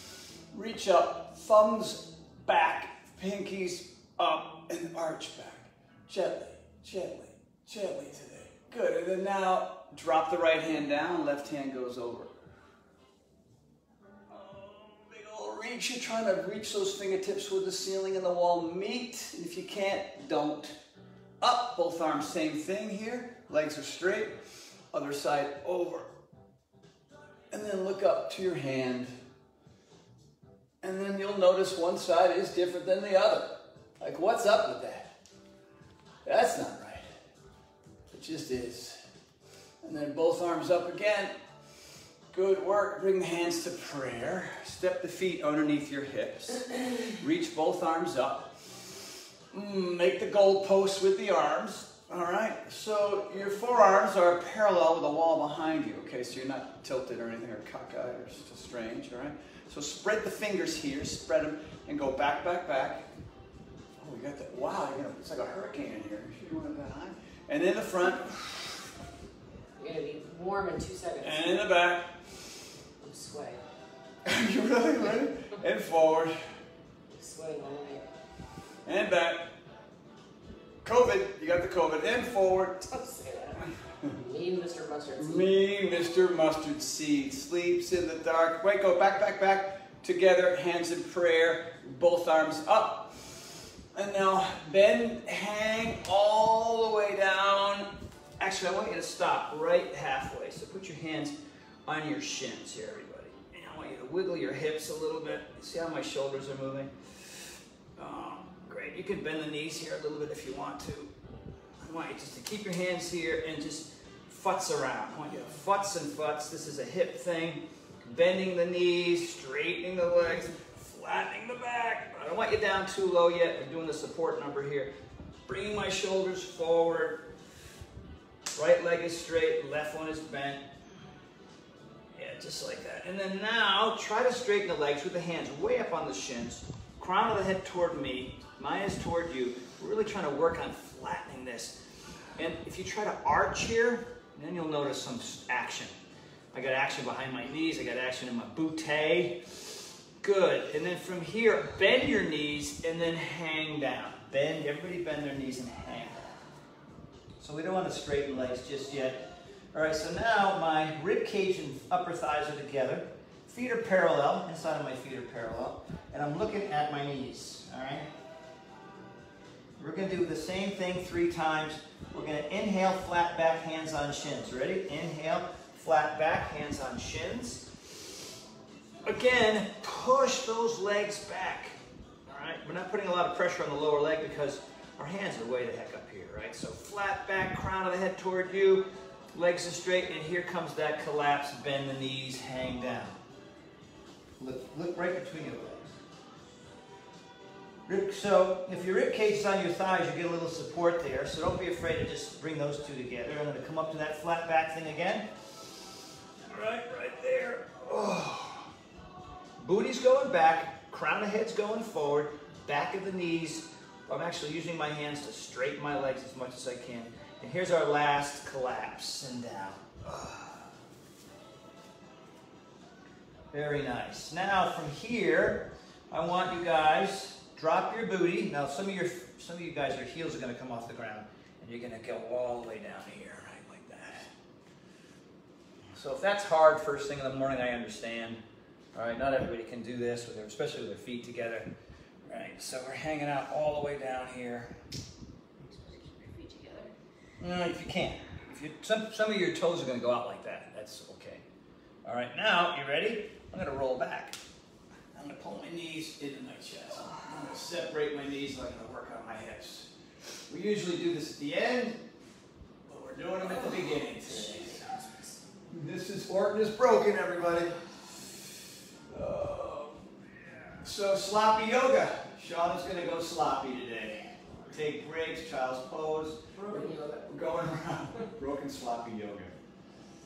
Reach up, thumbs back, pinkies up, and arch back. Gently, gently, gently today. Good. And then now drop the right hand down, left hand goes over. Oh, reach. You're trying to reach those fingertips where the ceiling and the wall meet. If you can't, don't. Up, both arms, same thing here. Legs are straight. Other side over. And then look up to your hand. And then you'll notice one side is different than the other. Like, what's up with that? That's not right. It just is. And then both arms up again. Good work. Bring the hands to prayer. Step the feet underneath your hips. Reach both arms up. Mm, Make the goal post with the arms. All right. So your forearms are parallel with the wall behind you. Okay. So you're not tilted or anything or cockeyed or strange. All right. So spread the fingers here. Spread them and go back, back, back. Oh, you got that. Wow. You're gonna, it's like a hurricane in here. You want that high. And in the front You're gonna be warm in two seconds. and in the back. I'm sweating. you really ready? And forward I'm sweating all night. and back. COVID. You got the COVID. And forward. Don't say that. Me Mr. Mustard Seed. Me, Mr. Mustard Seed, sleeps in the dark. Wait, go back, back, back. Together, hands in prayer, both arms up. And now bend, hang all the way down. Actually, I want you to stop right halfway. So put your hands on your shins here, everybody. And I want you to wiggle your hips a little bit. See how my shoulders are moving? Oh, great. You can bend the knees here a little bit if you want to. I want you just to keep your hands here and just futz around. I want you to futz and futz. This is a hip thing. Bending the knees, straightening the legs, flattening the back. I don't want you down too low yet. I'm doing the support number here. Bringing my shoulders forward. Right leg is straight, left one is bent. Yeah, just like that. And then now, try to straighten the legs with the hands way up on the shins. Crown of the head toward me. Mine is toward you. We're really trying to work on flattening this. And if you try to arch here, then you'll notice some action. I got action behind my knees. I got action in my bootay. Good. And then from here, bend your knees and then hang down. Bend, everybody bend their knees and hang So we don't want to straighten legs just yet. All right, so now my rib cage and upper thighs are together. Feet are parallel, inside of my feet are parallel. And I'm looking at my knees, all right? We're gonna do the same thing three times. We're gonna inhale, flat back, hands on shins. Ready? Inhale, flat back, hands on shins. Again, push those legs back. All right, we're not putting a lot of pressure on the lower leg because our hands are way the heck up here, right? So flat back, crown of the head toward you, legs are straight, and here comes that collapse, bend the knees, hang down. Look, look right between your legs. So if your rib cage is on your thighs, you get a little support there. So don't be afraid to just bring those two together. I'm going to come up to that flat back thing again. Right, right there. Oh. Booty's going back, crown of head's going forward, back of the knees. I'm actually using my hands to straighten my legs as much as I can. And here's our last collapse and down. Very nice. Now from here, I want you guys drop your booty. Now some of your some of you guys, your heels are going to come off the ground, and you're going to go all the way down here, right like that. So if that's hard first thing in the morning, I understand. All right, not everybody can do this, with their, especially with their feet together. All right, so we're hanging out all the way down here. No, if you can't. If you, some, some of your toes are going to go out like that. That's okay. All right, now, you ready? I'm going to roll back. I'm going to pull my knees into my chest. I'm going to separate my knees like I'm going to work on my hips. We usually do this at the end, but we're doing them at the beginning today. This is Orton is broken, everybody. Oh, so sloppy yoga. Sean is going to go sloppy today. Take breaks, child's pose. Broken yoga. We're going around. Broken sloppy yoga.